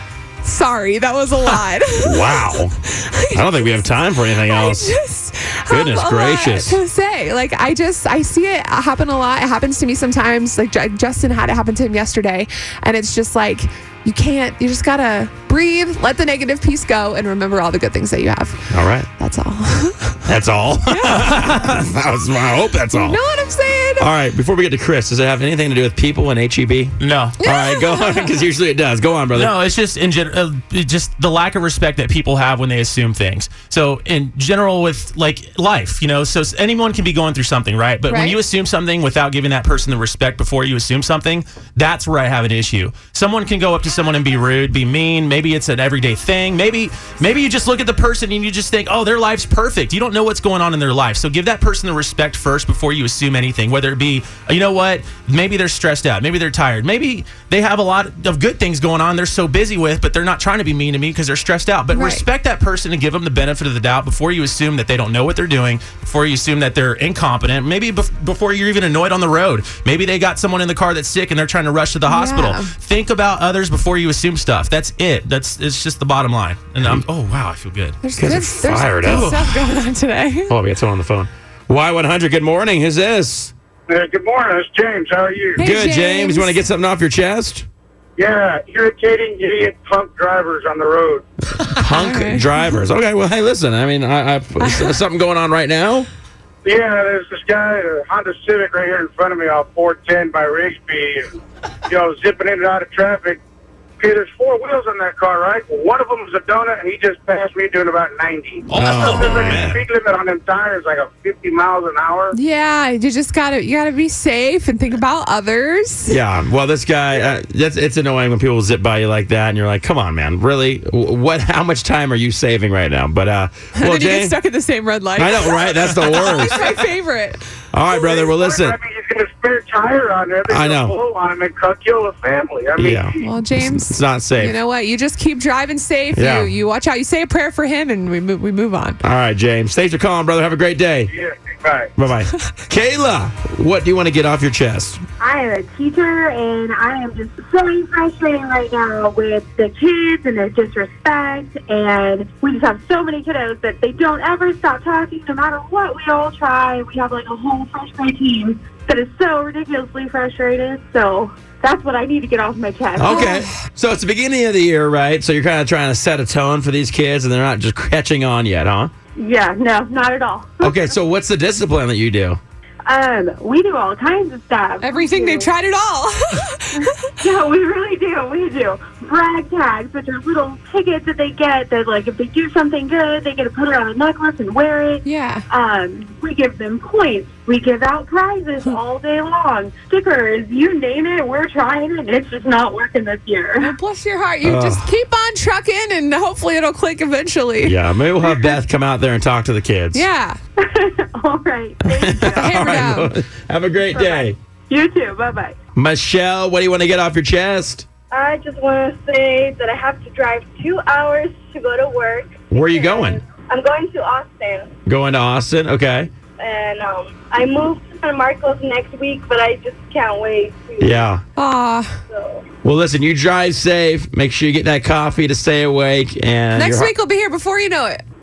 Sorry, that was a lot. Wow. I don't think we have time for anything I else. just have Oh, Goodness a lot gracious. to say. Like I just I see it happen a lot. It happens to me sometimes. Like J- Justin had it happen to him yesterday, and it's just like you can't. You just gotta breathe, let the negative piece go, and remember all the good things that you have. All right. That's all. That's all. that was, I hope that's all. know what I'm saying? All right. Before we get to Chris, does it have anything to do with people and HEB? No. All right, go on, because usually it does. Go on, brother. No, it's just in general, uh, it just the lack of respect that people have when they assume things. So in general, with like life, you know, so s- anyone can be going through something, right? But when Right. you assume something without giving that person the respect before you assume something, that's where I have an issue. Someone can go up to someone and be rude, be mean. Maybe it's an everyday thing. Maybe maybe you just look at the person and you just think, oh, their life's perfect. You don't know what's going on in their life, so give that person the respect first before you assume anything. Whether it be, you know what, maybe they're stressed out, maybe they're tired, maybe they have a lot of good things going on. They're so busy with, but they're not trying to be mean to me because they're stressed out. But Right. respect that person and give them the benefit of the doubt before you assume that they don't know what they're doing, before you assume that they're incompetent, maybe bef- before you're even annoyed on the road. Maybe they got someone in the car that's sick and they're trying to rush to the hospital. Yeah. Think about others before you assume stuff. That's it. That's it's just the bottom line. And I'm oh wow, I feel good. There's guys good, are there's fired good up. stuff going on today. Oh, we got someone on the phone. Y100, good morning. Who's this? Uh, good morning, it's James. How are you? Hey, good, James. James. You want to get something off your chest? Yeah, irritating idiot punk drivers on the road. Punk All right. drivers. Okay, well, hey, listen. I mean, I, I is something going on right now. Yeah, there's this guy, a Honda Civic, right here in front of me, off 410 by Rigsby, and, you know, zipping in and out of traffic. Okay, there's four wheels on that car, right? Well, one of them is a donut, and he just passed me doing about 90. Oh, There's like man. a speed limit on them tires, like a 50 miles an hour. Yeah, you just gotta you gotta be safe and think about others. Yeah. Well, this guy. Uh, that's it's annoying when people zip by you like that, and you're like, come on, man, really? Wh- What? How much time are you saving right now? But uh, well, and then you get James. stuck in the same red light. I know, right? That's the That's worst. my favorite. All right, brother. Well, listen. I mean, he's got a spare tire on there. They're I know. gonna Blow on him and cut- kill the family. I mean, Yeah. Well, James, It's not you safe. know what? You just keep driving safe. Yeah. You you watch out. You say a prayer for him, and we move, we move on. All right, James. Thanks for calling, brother. Have a great day. yeah, right. Bye bye. Kayla, what do you want to get off your chest? I am a teacher, and I am just so frustrated right now with the kids and their disrespect. And we just have so many kiddos that they don't ever stop talking, no matter what we all try. We have like a whole fresh grade team that is so ridiculously frustrated. So that's what I need to get off my chest. Okay. So it's the beginning of the year, right? So you're kind of trying to set a tone for these kids and they're not just catching on yet, huh? Yeah, no, not at all. Okay, so what's the discipline that you do? Um, we do all kinds of stuff. Everything We they've do- tried it all. Yeah, we really do. We do. Brag tags, which are little tickets that they get that, like, if they do something good, they get to put it on a necklace and wear it. yeah. Um, we give them points. We give out prizes all day long. Stickers, you name it, we're trying it. It's just not working this year. Bless your heart. You Ugh. just keep on trucking and hopefully it'll click eventually. Yeah, maybe we'll have Beth come out there and talk to the kids. Yeah. all right. Thank you. Hammer All right, down. well, have a great day. you too. Bye bye. Michelle, what do you want to get off your chest? I just want to say that I have to drive two hours to go to work. Where are you going? I'm going to Austin, Going to Austin? Okay. and um, I move to San Marcos next week, but I just can't wait. To, Yeah. Aw. So. Well, listen, you drive safe. Make sure you get that coffee to stay awake. And Next you're- week will be here before you know it.